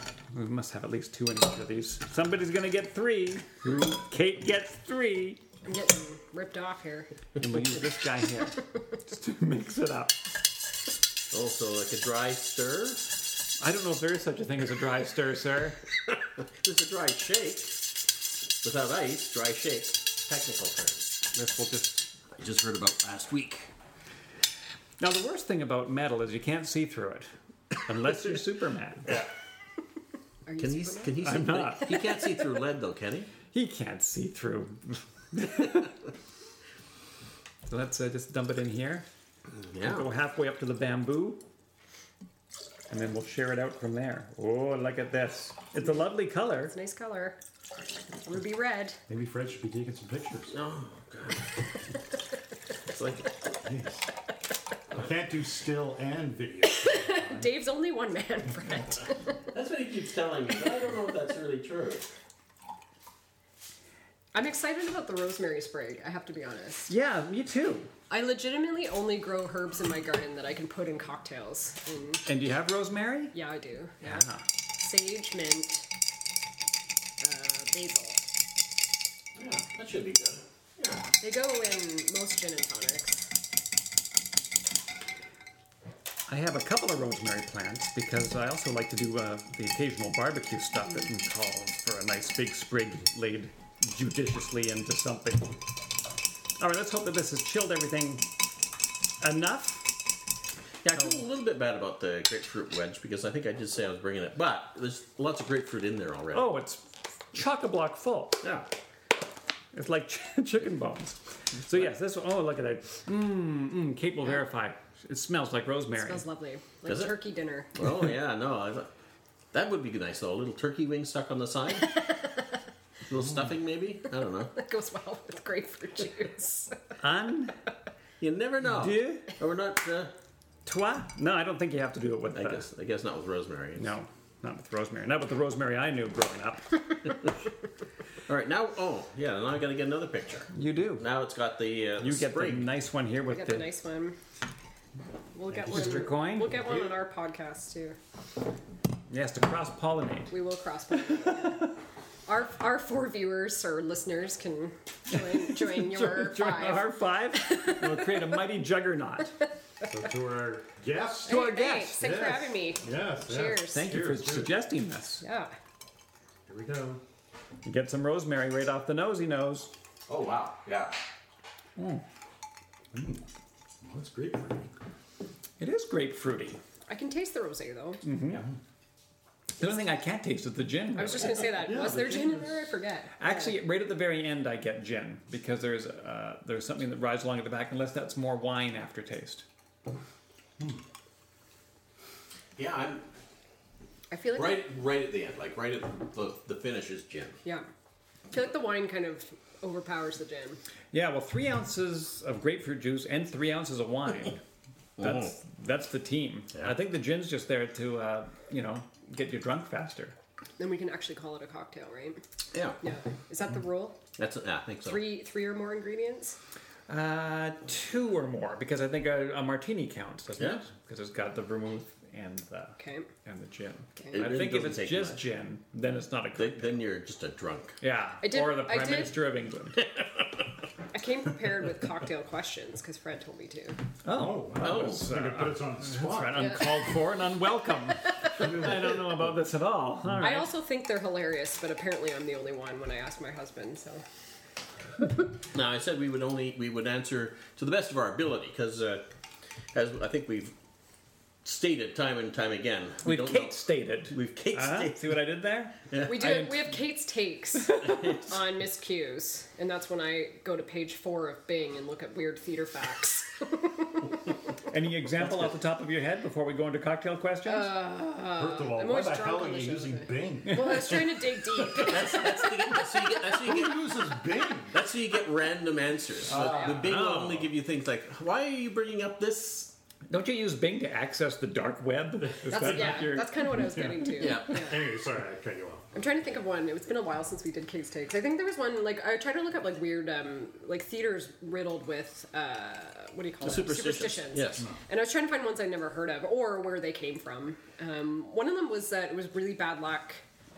We must have at least two in each of these. Somebody's gonna get three. Kate gets three, I'm getting ripped off here. and we'll use this guy here just to mix it up. Also, like a dry stir. I don't know if there is such a thing as a dry stir, sir. There's a dry shake. Without ice, dry shake. Technical term. This will just. I just heard about last week. Now the worst thing about metal is you can't see through it, unless you're Superman. Are you Can he? Superman? Can he? See, I'm not. He can't see through lead, though, can he? He can't see through. so let's uh, just dump it in here. Go Yeah. halfway up to the bamboo. And then we'll share it out from there. Oh, look at this. It's a lovely color. It's a nice color. Ruby red. Maybe Fred should be taking some pictures. Oh god. It's like I can't do still and video. Dave's only one man, Brett. that's what he keeps telling me. but I don't know if that's really true. I'm excited about the rosemary sprig, I have to be honest. Yeah, me too. I legitimately only grow herbs in my garden that I can put in cocktails. And And do you have rosemary? yeah, I do. Yeah. Sage, mint, uh, basil. Yeah, that should be good. Yeah. They go in most gin and tonics. I have a couple of rosemary plants because I also like to do uh, the occasional barbecue stuff that can call for a nice big sprig laid judiciously into something. All right, let's hope that this has chilled everything enough. Yeah, I feel a little bit bad about the grapefruit wedge because I think I did say I was bringing it, but there's lots of grapefruit in there already. Oh, it's chock a block full. yeah. It's like ch- chicken bones. So yes, this. Oh, look at that. Mmm. Mm, Kate will verify. It smells like rosemary. Smells lovely. Like Does it? turkey dinner. Oh yeah, no, I, that would be nice though. A little turkey wing stuck on the side. a little stuffing maybe. I don't know. That goes well with grapefruit juice. Un You never know. deux Or we're not. Uh, trois. No, I don't think you have to do it with I that. guess. I guess not with rosemary. Uh. No, not with rosemary. Not with the rosemary I knew growing up. All right, now. Oh yeah, now I got to get another picture. You do. Now it's got the. Uh, You get the spring. nice one here with Got the. the nice one. We'll get one. Mr. Coyne? We'll get one on our podcast too. Yes, to cross pollinate. We will cross pollinate. our our four viewers or listeners can join join your Join five. our five. We'll create a mighty juggernaut. So to our guests. To Hey, our hey, guests. thanks for Yes. having me. Yes. yes. Cheers. Thank you for Cheers, cheers. suggesting this. Yeah. Here we go. You get some rosemary right off the nosy nose. Oh wow! Yeah. Well, that's great. for you. It is grapefruity. I can taste the rosé though. The only thing I can't taste is the gin. I was really. just gonna say that. Yeah, Was there the gin in gin there? I forget. Actually, right at the very end, I get gin because there's uh, there's something that rides along at the back, unless that's more wine aftertaste. Yeah, I'm I feel like right. Right at the end, like right at the the finish is gin. yeah. I feel like the wine kind of overpowers the gin. Yeah, well, three ounces of grapefruit juice and three ounces of wine. That's that's the team. I think the gin's just there to uh, you know get you drunk faster. Then we can actually call it a cocktail, right? Yeah. Yeah. Is that the rule? That's. Yeah, I think so. Three three or more ingredients? Uh, two or more because I think a, a martini counts, doesn't it? Yes. Because it's got the vermouth and the Okay. and the gin. Okay. It I really think if doesn't it's take just much. gin, then it's not a Then, cocktail. then you're just a drunk. Yeah, I did- or the I Prime did- Minister of England. I came prepared with cocktail questions because Fred told me to. Oh, wow. Oh, I think it puts on the That's Oh, spot. right, uncalled for and unwelcome. I don't know about this at all. All I right. also think they're hilarious, but apparently I'm the only one when I asked my husband. So Now I said we would only we would answer to the best of our ability because, uh, as I think we've stated time and time again, we We've don't Kate know. stated. We've Kate Uh-huh. stated. See what I did there? we do. I am- we have Kate's takes on miscues, and that's when I go to page four of Bing and look at weird theater facts. Any example off the top of your head before we go into cocktail questions? First of all, I'm why always Uh, the drunk hell on are the you show using Bing? well, I was trying to dig deep. That's, that's, the, that's, how you get, that's, how you get, Who uses Bing? that's how you get random answers. the, the Bing will Oh. only give you things like, "Why are you bringing up this?" Don't you use Bing to access the dark web? Is That's, that yeah, not your- that's kind of what I was getting to. Yeah. Anyway, sorry, I cut you off. I'm trying to think of one. It's been a while since we did Kate's takes. I think there was one like I tried to look up like weird um like theaters riddled with uh what do you call it? Superstitions. Yes. And I was trying to find ones I never heard of or where they came from. Um, one of them was that it was really bad luck